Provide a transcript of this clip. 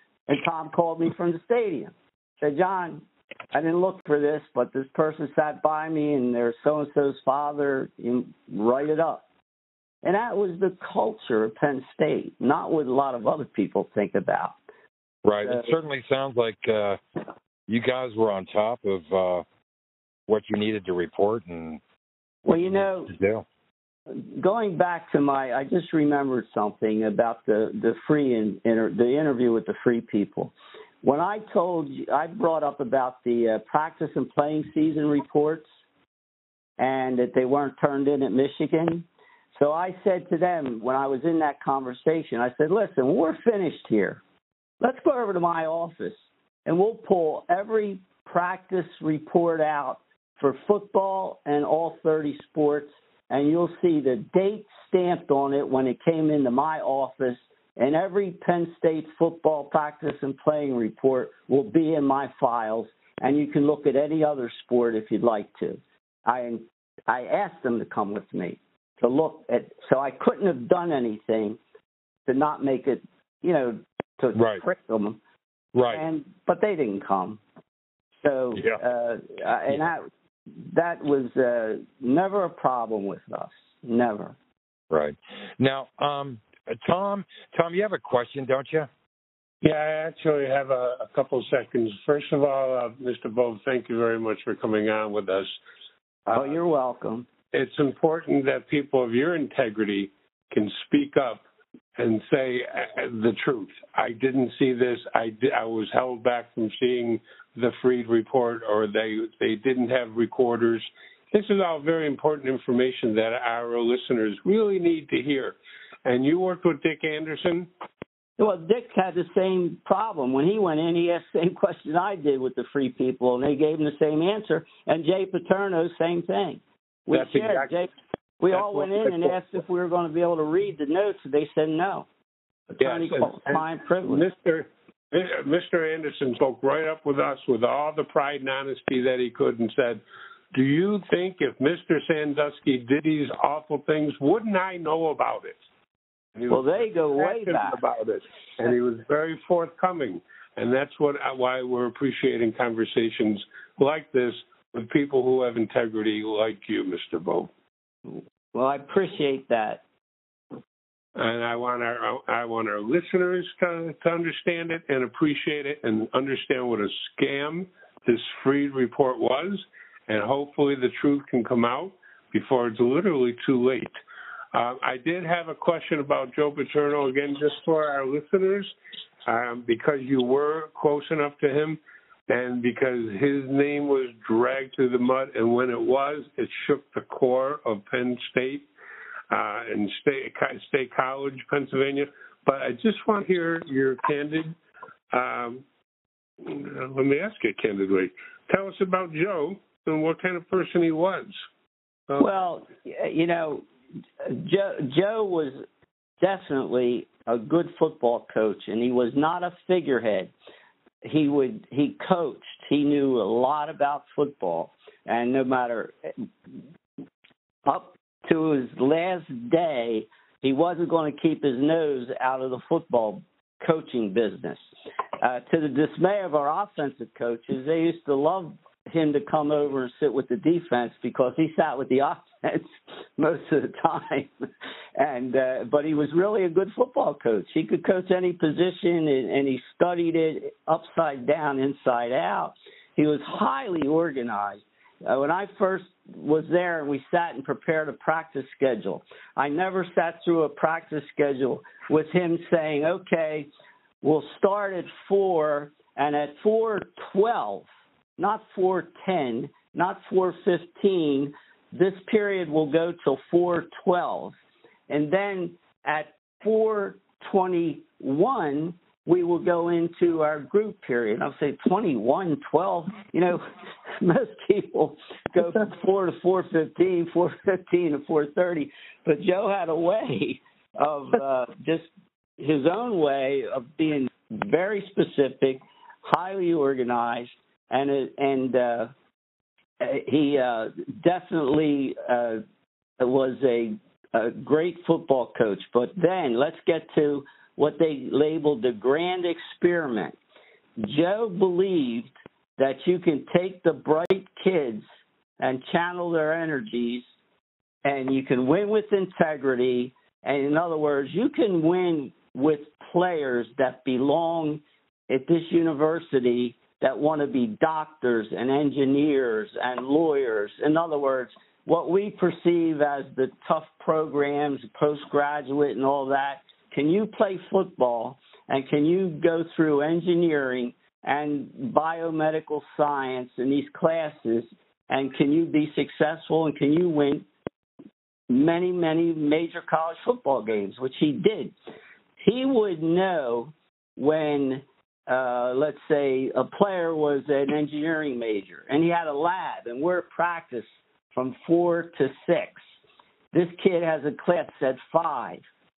and Tom called me from the stadium. Said, John, I didn't look for this, but this person sat by me, and they're so and so's father. You write it up. And that was the culture of Penn State, not what a lot of other people think about. Right. It certainly sounds like uh, you guys were on top of uh, what you needed to report and Well, you know, going back to my, I just remembered something about the the Freeh in, inter, the interview with the Freeh people. When I told you, I brought up about the uh, practice and playing season reports, and that they weren't turned in at Michigan. So I said to them when I was in that conversation, I said, "Listen, we're finished here, let's go over to my office and we'll pull every practice report out for football and all 30 sports, and you'll see the date stamped on it when it came into my office. And every Penn State football practice and playing report will be in my files, and you can look at any other sport if you'd like to. I I asked them to come with me to look at, so I couldn't have done anything to not make it, you know, to Right. trick them. Right. And but they didn't come. So Yeah. uh, and that that was uh, never a problem with us. Never. right. Now, um, uh, Tom, Tom, you have a question, don't you? Yeah, I actually have a, a couple seconds. First of all, uh, Mr. Bove, thank you very much for coming on with us. Uh, oh, you're welcome. It's important that people of your integrity can speak up and say uh, the truth. I didn't see this. I, I was held back from seeing the Freeh report, or they they didn't have recorders. This is all very important information that our listeners really need to hear. And you worked with Dick Anderson. Well, Dick had the same problem when he went in. He asked the same question I did with the Freeh people, and they gave him the same answer. And Jay Paterno, same thing. We That's shared. exactly- Jay, we all went in and asked if we were going to be able to read the notes. And they said no. Attorney Yes, client privilege. Mr. Mr. Anderson spoke right up with us with all the pride and honesty that he could and said, do you think if Mr. Sandusky did these awful things, wouldn't I know about it? Well, they go way back. about it, and he was very forthcoming. And that's what why we're appreciating conversations like this with people who have integrity like you, Mr. Bo. Well, I appreciate that. and I want our I want our listeners to, to understand it and appreciate it and understand what a scam this Freeh report was, and hopefully the truth can come out before it's literally too late. Uh, I did have a question about Joe Paterno again, just for our listeners, um, because you were close enough to him, and because his name was dragged through the mud, and when it was, it shook the core of Penn State uh, in State, State College, Pennsylvania. But I just want to hear your candid. Um, let me ask you candidly. Tell us about Joe and what kind of person he was. Uh, Well, you know, Joe, Joe was definitely a good football coach, and he was not a figurehead. He would he coached. He knew a lot about football, and no matter up to his last day, he wasn't going to keep his nose out of the football coaching business. Uh, to the dismay of our offensive coaches, they used to love him to come over and sit with the defense because he sat with the offense most of the time. And uh, but he was really a good football coach. He could coach any position, and, and he studied it upside down, inside out. He was highly organized. Uh, when I first was there and we sat and prepared a practice schedule, I never sat through a practice schedule with him saying, "Okay, we'll start at four, and at four twelve." not 410, not 415. This period will go till 412. And then at 421, we will go into our group period. I'll say 21, 12. You know, most people go from 4 to 415, 415 to 430. But Joe had a way of uh, just his own way of being very specific, highly organized, and and uh, he uh, definitely uh, was a, a great football coach. But then let's get to what they labeled the grand experiment. Joe believed that you can take the bright kids and channel their energies and you can win with integrity. And in other words, you can win with players that belong at this university that want to be doctors and engineers and lawyers. In other words, what we perceive as the tough programs, postgraduate and all that, can you play football and can you go through engineering and biomedical science in these classes and can you be successful and can you win many, many major college football games, which he did. He would know when uh, let's say a player was an engineering major and he had a lab and we're at practice from four to six. This kid has a class at five.